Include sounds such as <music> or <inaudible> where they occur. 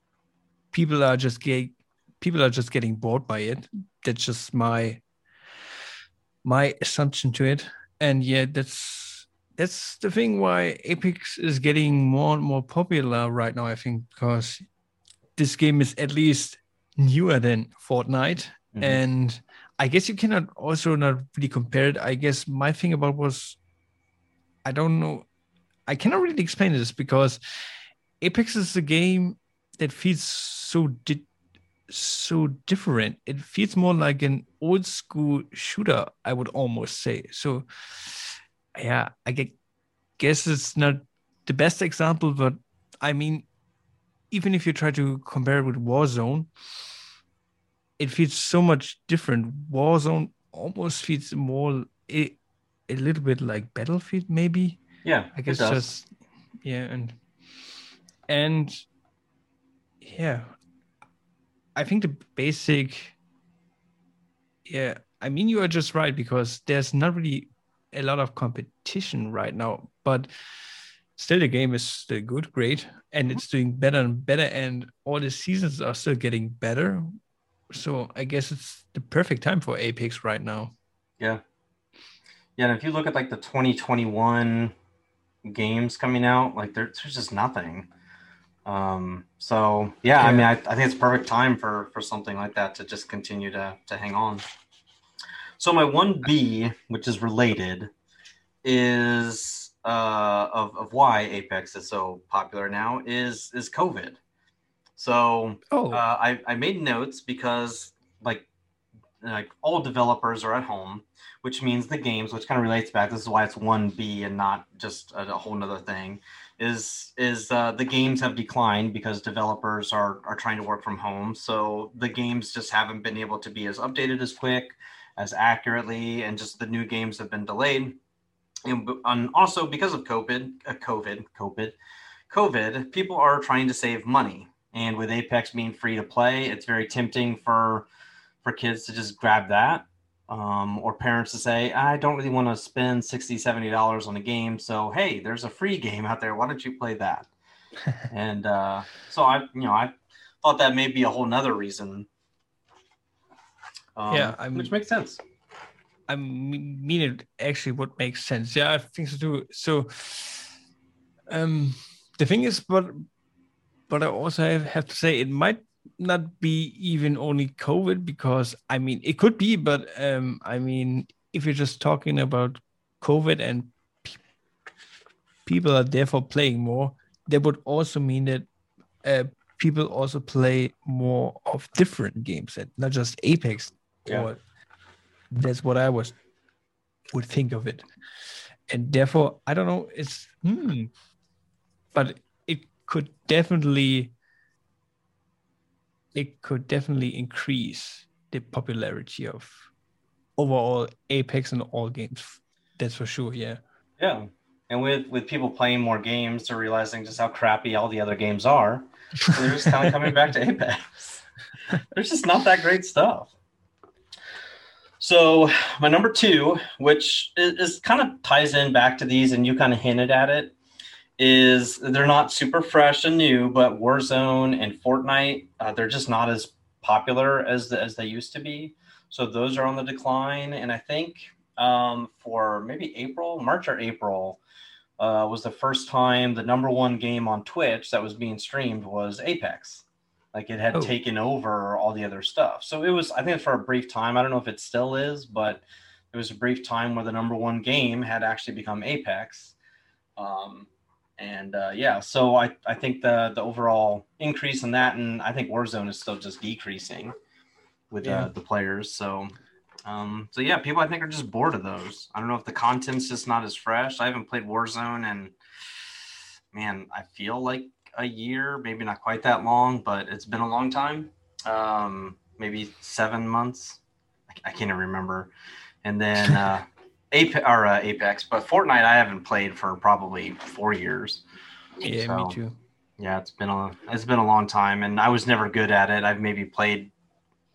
people are just get, people are just getting bored by it. That's just my my assumption to it, and yeah, that's that's the thing why Apex is getting more and more popular right now. I think because this game is at least newer than Fortnite, mm-hmm. and I guess you cannot also not really compare it. I guess my thing about was, I don't know, I cannot really explain this because Apex is a game that feels so di- so different. It feels more like an old school shooter, I would almost say. So, yeah, I guess it's not the best example, but I mean, even if you try to compare it with Warzone, it feels so much different. Warzone almost feels more a, a little bit like Battlefield, maybe. Yeah, I guess just yeah, and and yeah, I think the basic. Yeah, I mean you are just right because there's not really a lot of competition right now, but still the game is still good, great, and it's doing better and better, and all the seasons are still getting better. So I guess it's the perfect time for Apex right now. Yeah. Yeah, and if you look at like the 2021 games coming out, like there's just nothing. Um, so yeah, yeah. I mean, I, I think it's perfect time for for something like that to just continue to to hang on. So my one B, which is related, is uh, of, of why Apex is so popular now is is COVID. So oh. uh, I, I made notes because like like all developers are at home, which means the games, which kind of relates back. This is why it's one B and not just a, a whole nother thing. Is is uh, the games have declined because developers are are trying to work from home. So the games just haven't been able to be as updated as quick, as accurately, and just the new games have been delayed and, and also because of COVID, uh, COVID, COVID, COVID, people are trying to save money. And with Apex being free to play, it's very tempting for for kids to just grab that. Um, or parents to say, I don't really want to spend 60 $70 on a game. So, hey, there's a free game out there. Why don't you play that? <laughs> and uh, so I, you know, I thought that may be a whole nother reason. Um, yeah, I'm, which makes sense. I mean it actually would make sense. Yeah, I think so too. So, um, the thing is, but but I also have to say it might not be even only COVID because I mean it could be, but um, I mean if you're just talking about COVID and pe- people are therefore playing more, that would also mean that uh, people also play more of different games and not just Apex yeah. or that's what I was would think of it, and therefore I don't know. It's hmm, but it could definitely it could definitely increase the popularity of overall Apex and all games. That's for sure. Yeah. Yeah. And with with people playing more games, they're realizing just how crappy all the other games are. So they're just kind of coming back to <laughs> Apex. There's just not that great stuff. So my number two, which is, is, kind of ties in back to these, and you kind of hinted at it, is they're not super fresh and new, but Warzone and Fortnite, uh, they're just not as popular as the, as they used to be. So those are on the decline. And I think um, for maybe April, March or April, uh, was the first time the number one game on Twitch that was being streamed was Apex. Like it had oh. taken over all the other stuff. So it was, I think, for a brief time. I don't know if it still is, but it was a brief time where the number one game had actually become Apex. Um, and uh, yeah, so I, I think the the overall increase in that, and I think Warzone is still just decreasing with yeah. uh, the players. So um, so yeah, people I think are just bored of those. I don't know if the content's just not as fresh. I haven't played Warzone and man, I feel like a year, maybe not quite that long, but it's been a long time. Um, maybe seven months. I, I can't even remember. And then uh, Apex or uh, Apex, but Fortnite I haven't played for probably four years. Yeah, so, me too. Yeah, it's been a it's been a long time, and I was never good at it. I've maybe played